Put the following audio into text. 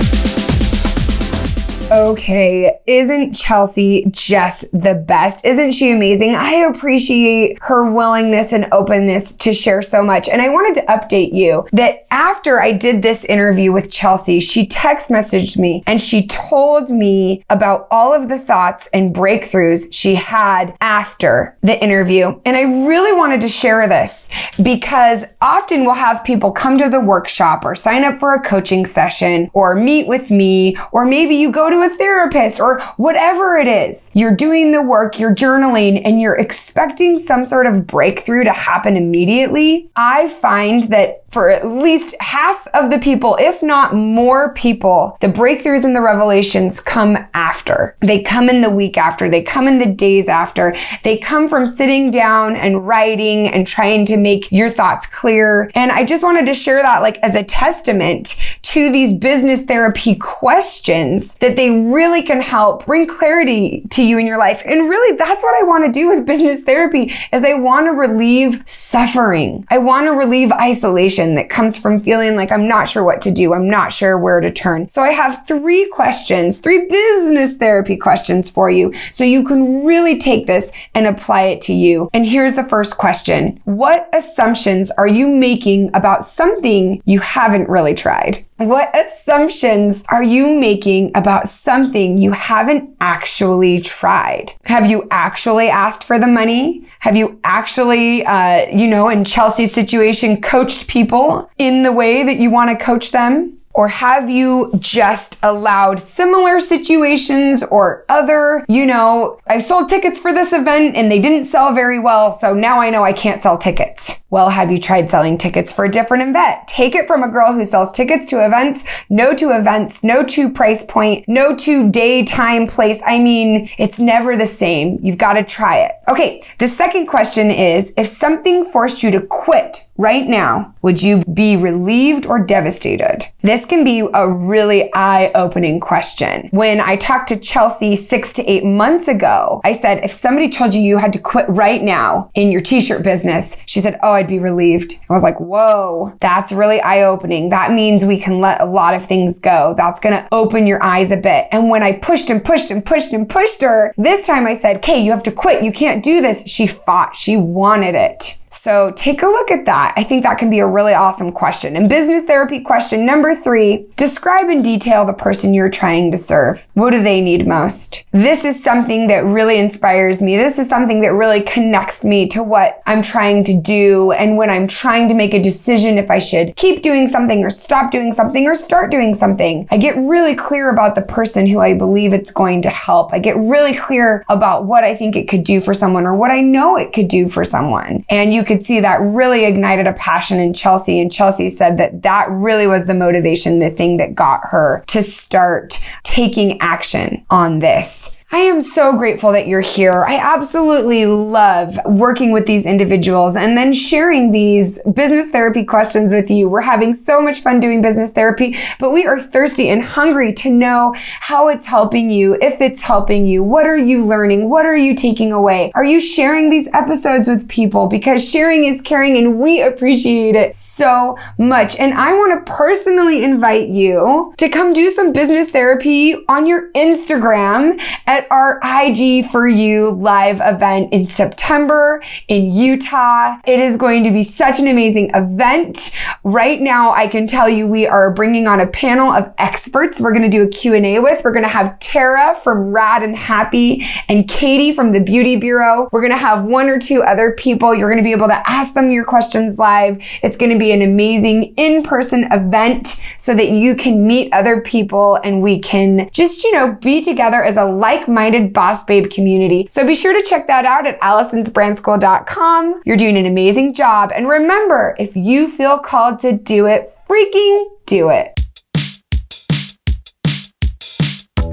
Okay, isn't Chelsea just the best? Isn't she amazing? I appreciate her willingness and openness to share so much. And I wanted to update you that after I did this interview with Chelsea, she text messaged me and she told me about all of the thoughts and breakthroughs she had after the interview. And I really wanted to share this because often we'll have people come to the workshop or sign up for a coaching session or meet with me, or maybe you go to a therapist or whatever it is. You're doing the work, you're journaling, and you're expecting some sort of breakthrough to happen immediately. I find that for at least half of the people, if not more people, the breakthroughs and the revelations come after. They come in the week after, they come in the days after, they come from sitting down and writing and trying to make your thoughts clear. And I just wanted to share that, like, as a testament to these business therapy questions that they really can help bring clarity to you in your life. And really, that's what I want to do with business therapy is I want to relieve suffering. I want to relieve isolation that comes from feeling like I'm not sure what to do. I'm not sure where to turn. So I have three questions, three business therapy questions for you. So you can really take this and apply it to you. And here's the first question. What assumptions are you making about something you haven't really tried? What assumptions are you making about something you haven't actually tried? Have you actually asked for the money? Have you actually, uh, you know, in Chelsea's situation, coached people in the way that you want to coach them? Or have you just allowed similar situations or other, you know, I sold tickets for this event and they didn't sell very well, so now I know I can't sell tickets. Well, have you tried selling tickets for a different event? Take it from a girl who sells tickets to events, no to events, no to price point, no to day, time, place. I mean, it's never the same. You've got to try it. Okay, the second question is if something forced you to quit right now, would you be relieved or devastated? This can be a really eye opening question. When I talked to Chelsea six to eight months ago, I said, if somebody told you you had to quit right now in your t shirt business, she said, Oh, I'd be relieved. I was like, Whoa, that's really eye opening. That means we can let a lot of things go. That's going to open your eyes a bit. And when I pushed and pushed and pushed and pushed her, this time I said, Kay, you have to quit. You can't do this. She fought. She wanted it. So take a look at that. I think that can be a really awesome question. And business therapy question number three, describe in detail the person you're trying to serve. What do they need most? This is something that really inspires me. This is something that really connects me to what I'm trying to do. And when I'm trying to make a decision if I should keep doing something or stop doing something or start doing something, I get really clear about the person who I believe it's going to help. I get really clear about what I think it could do for someone or what I know it could do for someone. And you could see that really ignited a passion in Chelsea. And Chelsea said that that really was the motivation, the thing that got her to start taking action on this. I am so grateful that you're here. I absolutely love working with these individuals and then sharing these business therapy questions with you. We're having so much fun doing business therapy, but we are thirsty and hungry to know how it's helping you, if it's helping you, what are you learning? What are you taking away? Are you sharing these episodes with people? Because sharing is caring and we appreciate it so much. And I want to personally invite you to come do some business therapy on your Instagram at our IG for You live event in September in Utah. It is going to be such an amazing event. Right now, I can tell you we are bringing on a panel of experts. We're going to do a Q&A with. We're going to have Tara from Rad and Happy and Katie from the Beauty Bureau. We're going to have one or two other people. You're going to be able to ask them your questions live. It's going to be an amazing in-person event so that you can meet other people and we can just, you know, be together as a like minded boss babe community. So be sure to check that out at allisonsbrandschool.com. You're doing an amazing job. And remember, if you feel called to do it, freaking do it.